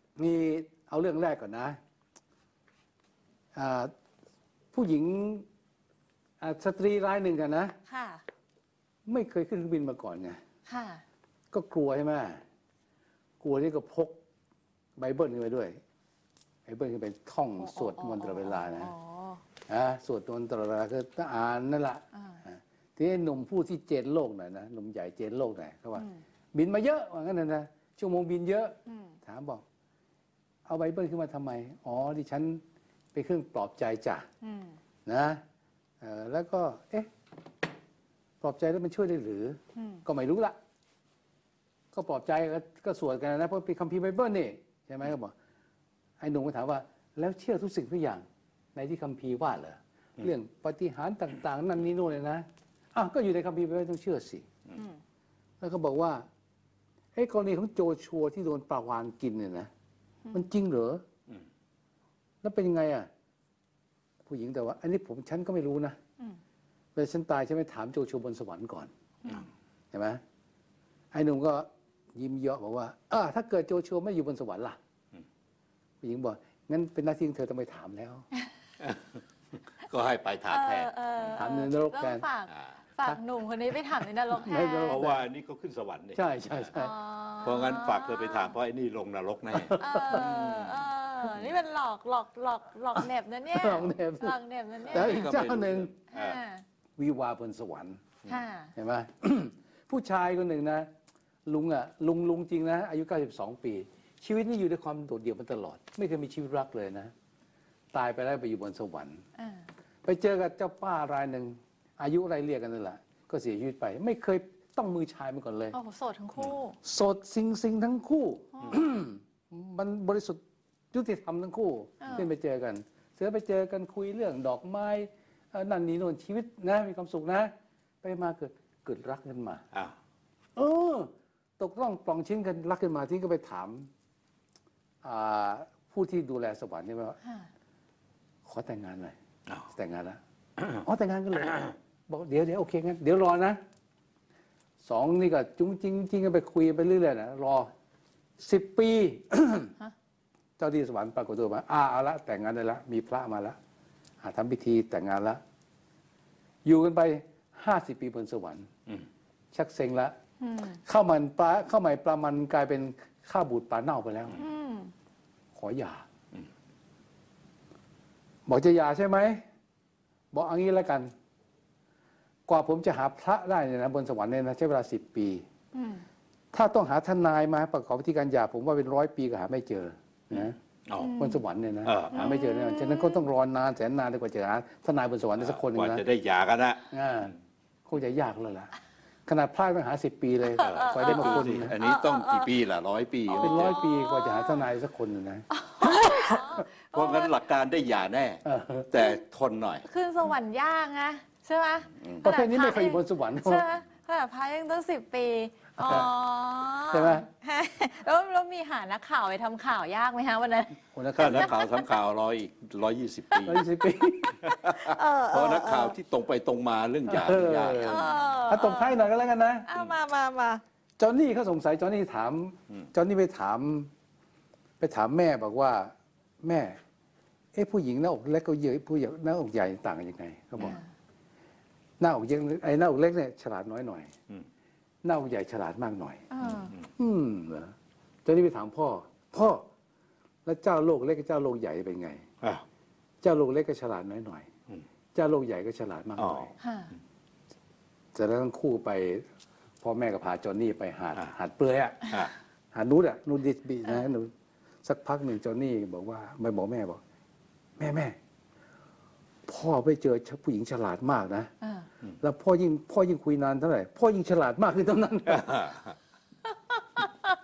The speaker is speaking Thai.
มีเอาเรื่องแรกก่อนนะอ่าผู้หญิงอ่าสตรีรายหนึ่งกันนะ ค่ะ ไม่เคยขึ้นเครื่องบินมาก่อนไง ค่ะ ก็กลัวใช่ไหมกลัวนี่ก็พกไบเบิลขึ้นไปด้วย ไบเบิลขึ้นไปท่องสวดมนต์ตลอดเวลานะอ๋ออ่าสวดมนต์ตลอดเวลาคือต้องอ่านนั่นแหละอ่าอ่าทีนี้หนุ่มผู้ที่เจนโลกหน่อยนะหนุ่มใหญ่เจนโลกหน่อยเขาว่าอืมบินมาเยอะว่างั้นนะนะชั่วโมงบินเยอะอืมถามบอก เอาไบเบิลขึ้นมาทำไม อ๋อดิฉันเป็นเครื่องปลอบใจจ้ะอืมนะเอ่อแล้วก็ เอ๊ะปลอบใจแล้วมันช่วยได้หรืออืมก็ไม่รู้ละก็ปลอบใจก็ก็สวดกันนะเพราะเป็นคัมภีร์ไบเบิลนี่ใช่ไหมก็บอก ไอ้หนุ่มก็ถามว่าแล้วเชื่อทุกสิ่งทุกอย่างในที่คัมภีร์ว่าเหรอเรื่องปาฏิหารย์ต่าง ๆ นั่นนี่โน่นเลยนะอ้าวก็อยู่ในคัมภีร์ไบเบิลต้องเชื่อสิอืมแล้วก็บอกว่าเอ้กรณีของโจชัวที่โดนปลาวานกินเนี่ยนะมันจริงเหรออแล้วเป็นยังไงอะผู้หญิงแต่ว่า อันนี้ผมฉันก็ไม่รู้นะอืมเวลาฉันตายฉันไปถามโจชัวบนสวรรค์ก่อนใช่ไหมไอ้หนุ่มก็ยิ้มเยาะบอกว่าอ่าถ้าเกิดโจชัวไม่อยู่บนสวรรค์ล่ะผู้ หญิงบอกงั้นเป็นหน้าที่ของเธอต้องไปถามแล้ว ก็ให้ไปถามแทน เออเออถามในนรกแทนต้องฝากอ่า ฝากหนุ่มคนนี้ไปถามในนรกแทในนนรกเพราะว่าอันนี้เขาขึ้นสวรรค์เนี่ยใช่ใช่ใช่ อ๋อเพราะงั้นฝากเธอไปถามเพราะไอ้นี่ลงนรกแน่ เออเออนี่เป็นหลอกหลอกหลอกหลอกเหน็บนะเนี่ยหลอกเหน็บหลอกเหน็บนะเนี่ยแล้วอีกเจ้าหนึ่งอ่า ค่ะวิวาบนสวรรค์ค่ะเห็นไหม ผู้ชายคนหนึ่งนะ ลุงอะลุงลุงจริงนะ อายุ 92 ปี ชีวิตนี่อยู่ด้วยความโดดเดี่ยวมาตลอด ไม่เคยมีชีวิตรักเลยนะ ตายไปแล้วไปอยู่บนสวรรค์อ่าไปเจอกับเจ้าป้ารายหนึ่งอายุไรเรียกกันนั่นแหละก็เสียชีวิตไป ไม่เคยต้องมือชายมาก่อนเลยโอ้โหโสดทั้งคู่สดสิงสิงทั้งคู่มันบริสุทธิ์ยุติธรรมทั้งคู่อ่าขึ้นไปเจอกัน เสือไปเจอกันคุยเรื่องดอกไม้เอ่อนั่นนี่โน่นชีวิตนะมีความสุขนะ ไปมาเกิดเกิดรักขึ้นมาอ้าวเออตกล่องปล่องชิ้นกันรักขึ้นมาที่ก็ไปถามอ่า ผู้ที่ดูแลสวรรค์นี่ว่าค่ะขอแต่งงานหน่อยอ้าวแต่งงานแล้วอ๋อแต่งงานกันเลยบอกเดี๋ยวเดี๋ยวโอเคงั้นเดี๋ยวรอนะสองนี่ก็จุ้งจริงจริงกันไปคุยไปเรื่อยๆนะรอสิบปีเจ้าที่สวรรค์ปรากฏตัวมาอ่าเอาละแต่งงานได้ละมีพระมาละอ่าทำพิธีแต่งงานละอยู่กันไปห้าสิบปีบนสวรรค์อืมชักเซ็งละอืมข้าวมันปลาข้าวใหม่ปลามันกลายเป็นข้าวบูดปลาเน่าไปแล้วอืม ขอหย่าบอกจะหย่าใช่ไหม บอกเอันนี้แล้วกัน กว่าผมจะหาพระได้เนี่ยนะบนสวรรค์เนี่ยนะใช้เวลาสิบปีอืมถ้าต้องหาทนายมาประกอบพิธีการหย่าผมว่าเป็นร้อยปีก็หาไม่เจอนะอ๋อบนสวรรค์เนี่ยนะเออหาไม่เจอแน่นอนฉะนั้นก็ต้องรอนานแสนนานกว่าจะหาทนายบนสวรรค์ได้สักคนหนึกงว่านะจะได้หย่ากันนะอ่าคงจะยากเลยล่ะ ขนาดพระต้องหาสิบปีเลยกว่าได้มาคนสินะอันนี้ต้องกี่ปีล่ะร้อยปีเป็นร้อยปีกว่าจะหาทนายสักคนหนึงนะ เพราะงั้นหลักการได้หย่าแน่เออแต่ทนหน่อย ขึ้นสวรรค์ยากนะใช่ไหมประเภทนี้ไม่เคยอยู่บนสวรรค์ใช่ไหม ขนาดพายยังต้องสิบปี อ๋อใช่ไหม แล้วแล้วมีหานักข่าวไปทำข่าวยากไหมฮะวันนั้น คนละถ้านักข่าวทำข่าวรออีกร้อยยี่สิบปีร้อยยี่สิบปีเออเพราะนักข่าวที่ตรงไปตรงมาเรื่องหย่าไม่ยากเอเออถ้าตบท้ายหน่อยก็แล้วกันนะ เอามามามาจอห์นนี่เขาสงสัยจอห์นนี่ถาม อืม จอห์นนี่ไปถาม ไปถามแม่บอกว่า แม่ เอ๊ะผู้หญิงหน้าอกเล็กก็เยอะผู้หญิงหน้าอกใหญ่ต่างกันยังไงเขาบอก หน้าอกเยอะไอ้หน้าอกเล็กเนี่ยฉลาดน้อยหน่อยอืมหน้าอกใหญ่ฉลาดมากหน่อยเอออืมเหรอจอห์นนี่ไปถามพ่อ พ่อ แล้วเจ้าโลกเล็กกับเจ้าโลกใหญ่เป็นไงอ้าวเจ้าโลกเล็กก็ฉลาดน้อยหน่อยอืมเจ้าโลกใหญ่ก็ฉลาดมากหน่อยอ๋อค่ะเสร็จแล้วทั้งคู่ไปพ่อแม่ก็พาจอห์นนี่ไปหาดหาดเปลือยอะอะหานูดอะนูดิสบีนะหนูสักพักหนึ่งจอห์นนี่บอกว่าไม่บอกแม่บอก แม่แม่ พ่อไปเจอผู้หญิงฉลาดมากนะเออแล้วพ่อยิ่งพ่อยิ่งคุยนานเท่าไหร่พ่อยิ่งฉลาดมากขึ้นเท่านั้น